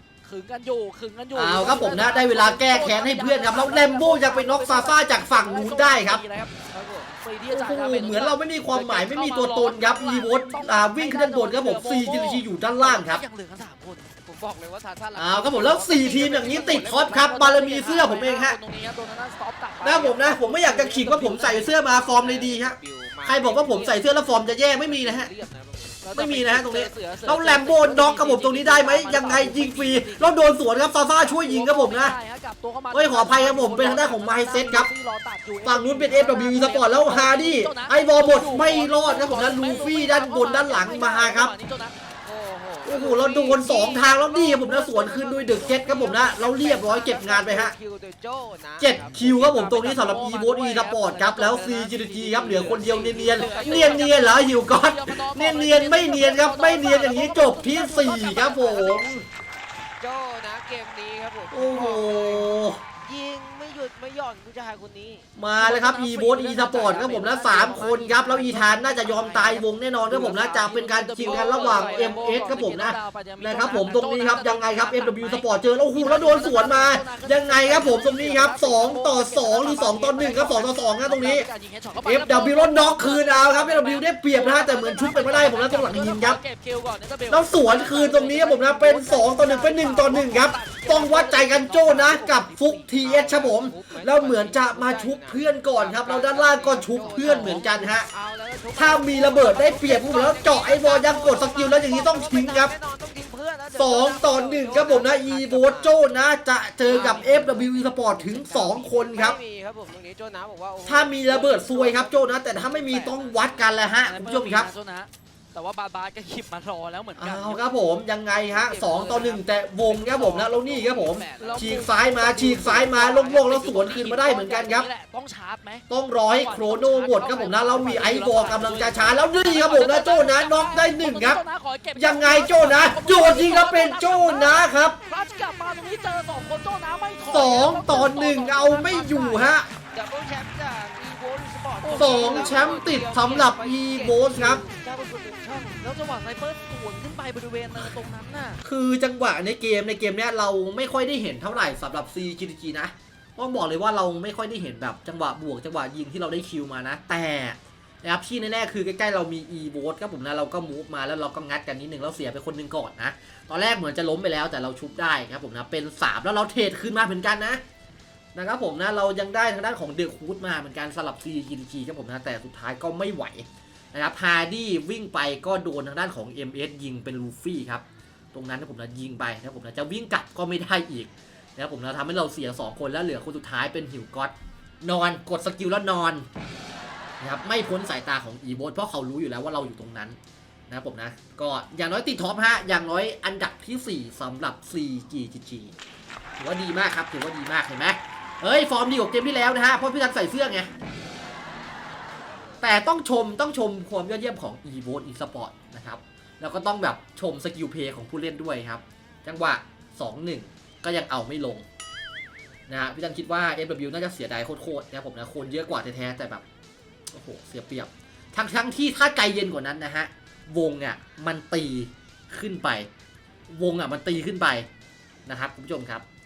ขึงกันอยู่ขึงกันอยู่เอาครับผมนะได้เวลาแก้แค้นให้เพื่อนครับแล้วแลมโบ้ยังไปน็อกซาซ่าจากฝั่งนู้นได้ครับครับผมฟรีที่โอ้จะจ่ายโหดาเมจเหมือนเราไม่มีความหมายไม่มีตัวตนครับ e v o t อ่าวิ่งขึ้นด้านบนครับผม CGG อยู่ด้านล่างครับยังเหลือกันสามคนผมบอกเลยว่าซาซ่าเอาครับผมแล้ว4ทีมอย่างนี้ติดท็อปครับบารมีเสื้อผมเองฮะตรงนี้ครับโดนทางด้านสต็อปตัดไปนะผมนะผมไม่อยากจะขิงว่าผมใส่เสื้อมาฟอร์มเลยดีฮะบิวมาใครบอกว่าผมใส่เสื้อแล้วฟอร์มจะแย่ไม่มีนะฮะเรียบนะ ไม่มีนะฮะตรงนี้เสือเสือแล้วแลมโบ้น็อกกับผมตรงนี้ได้ไหมยังไงยิงฟรีแล้วโดนสวนครับซาซ่าช่วยยิงครับผมนะได้ฮกลับตัวเข้ามาเฮ้ยขออภัยครับผมเป็นทางด้านของ Mindset ครับรอตัดอยู่ฝั่งนู้นเป็น FW Sport แล้วฮาร์ดี้ไอบอลหมดไม่รอดครับผมนะลูฟี่ด้านบนด้านหลังมาครับ โอ้โหโอ้โหเราโดนสองทางแล้วนี่ครับผมนะสวนคืนด้วยเดอะเก็ตครับผมนะเราเรียบร้อยเก็บงานไปฮะคิวโดยโจ้นะเจ็ดคิวครับผมตรงนี้สำหรับ e b o t e Sport ครับแล้ว CGG ครับเหลือคนเดียวเนียนๆเนียนเนียนๆเหรอหิวก๊อตเนียนเนียนๆไม่เนียนครับไม่เนียนอย่างนี้จบที่สี่ครับผมโจ้นะเกมนี้ครับผมโอ้โหยิงไม่หยุดไม่หย่อนผู้ชายคนนี้ มาเลยครับ e b o t e Sport ครับผมนะสามคนครับ แล้วอีธานน่าจะยอมตายวงแน่นอนครับผมนะจะเป็นการชิงกันระหว่าง MS ครับผมนะนะครับผมตรงนี้ครับยังไงครับ FW Sport เจอแล้วโอ้โหแล้วโดนสวนมา ยังไงครับผมตรงนี้ครับ2ต่อ2หรือ2ต่อ1ครับ2ต่อ2นะตรงนี้ FW รถน็อกคืนเอาครับ FW ได้เปรียบนะฮะแต่เหมือนชุบไปไม่ได้ผมนะตรงหลังยิงครับเก็บคิวก่อนเนเธอร์เบลแล้วสวนคืนตรงนี้ครับผมนะเป็น 2 ต่อ1เป็น 1 ต่อ 1 ครับ ต้องวัดใจกันโจ้นะกับฟุก TS ครับผมแล้วเหมือนจะมาชุบเพื่อนก่อนครับแล้วด้านล่างก็ชุบเพื่อนเหมือนกันฮะเอาแล้วชุบถ้ามีระเบิดได้เปรียบผมแล้วเจาะไอ้บอลยังกดสกิลแล้วอย่างนี้ต้องทิ้งครับแน่นอนต้องทิ้งเพื่อนนะเดี๋ยวสองต่อหนึ่งครับผมนะ e v o t โจนะจะเจอกับ FW Sport ถึง 2 คนครับไม่มีครับผมตรงนี้โจ้นะบอกว่าโอ้โหถ้ามีระเบิดซวยครับโจนะ แต่ถ้าไม่มีต้องวัดกันแหละฮะคุณผู้ชมครับโทษนะ แต่ว่าบาบาก็หยิบมารอแล้วเหมือนกัเอาครับผมยังไงฮะ2ต่อ1แต่วงครับผมนะแล้วนี่ครับผม ฉีกซ้ายมาฉีกซ้ายมาลงๆแล้วสวนคืนมาได้เหมือนกันครับแหละต้องชาร์จไหมต้องรอให้โครโนหมดครับผมนะเรามีไอวอลกำลังจะช้าแล้วนี่ครับผมนะโจนะน็อกได้หนึ่งครับ ยังไงโจนะโจยิงครับเป็นโจนะครับพลัสกลับมาตรงนี้เจอสองคนโจ้น้ำไม่ถอยสองต่อหนึ่งเอาไม่อยู่ฮะดับเบิลแชมป์จากอีโวสปอร์ตสองแชมป์ติดสำหรับ e b o s ครับ แล้วจังหวะไซเปอร์สวนขึ้นไปบริเวณตรงนั้นน่ะ คือจังหวะในเกมในเกมเนี้ยเราไม่ค่อยได้เห็นเท่าไหร่สำหรับ CGG นะต้องบอกเลยว่าเราไม่ค่อยได้เห็นแบบจังหวะบวกจังหวะยิงที่เราได้คิวมานะ แต่นะครับที่แน่ๆคือใกล้ๆเรามี e b o s ครับผมนะเราก็มูฟมาแล้วเราก็งัดกันนิดนึงแล้วเสียไปคนหนึงก่อนนะ ตอนแรกเหมือนจะล้มไปแล้วแต่เราชุบได้ครับผมนะเป็น 3 แล้วเราเทรดขึ้นมาเหมือนกันนะนะครับผมนะเรายังได้ทางด้านของเดอะคูดมาเหมือนกันสลับ CGG ครับผมนะแต่สุดท้ายก็ไม่ไหว นะครับฮาร์ดี้วิ่งไปก็โดนทางด้านของ MS ยิงเป็นลูฟี่ครับ ตรงนั้นนะผมนะยิงไปนะผมนะจะวิ่งกลับก็ไม่ได้อีกนะครับผมนะทำให้เราเสีย 2 คนแล้วเหลือคนสุดท้ายเป็นหิวก็อตนอนกดสกิลแล้วนอนนะครับไม่พ้นสายตาของอีโบสเพราะเขารู้อยู่แล้วว่าเราอยู่ตรงนั้นนะครับผมนะก็อย่างน้อยติดท็อปฮะอย่างน้อยอันดับที่ 4สำหรับ 4GGG ถือว่าดีมากครับถือว่าดีมากเห็นไหมเฮ้ยฟอร์มดีกว่าเกมที่แล้วนะฮะเพราะพี่ทันใส่เสื้อไง แต่ต้องชมต้องชมความยอดเยี่ยมของ e v o t eSport นะครับ แล้วก็ต้องแบบชมสกิลเพย์ของผู้เล่นด้วยครับ จังหวะ 2-1 ก็ยังเอาไม่ลงนะฮะพี่ตันคิดว่า FW น่าจะเสียดายโคตรๆนะผมนะคนเยอะกว่าแท้ๆแต่แบบโอ้โหเสียเปรียบ ทั้งทั้งที่ถ้าใจเย็นกว่านั้นนะฮะวงอะมันตีขึ้นไป วงอะมันตีขึ้นไปนะครับคุณผู้ชมครับ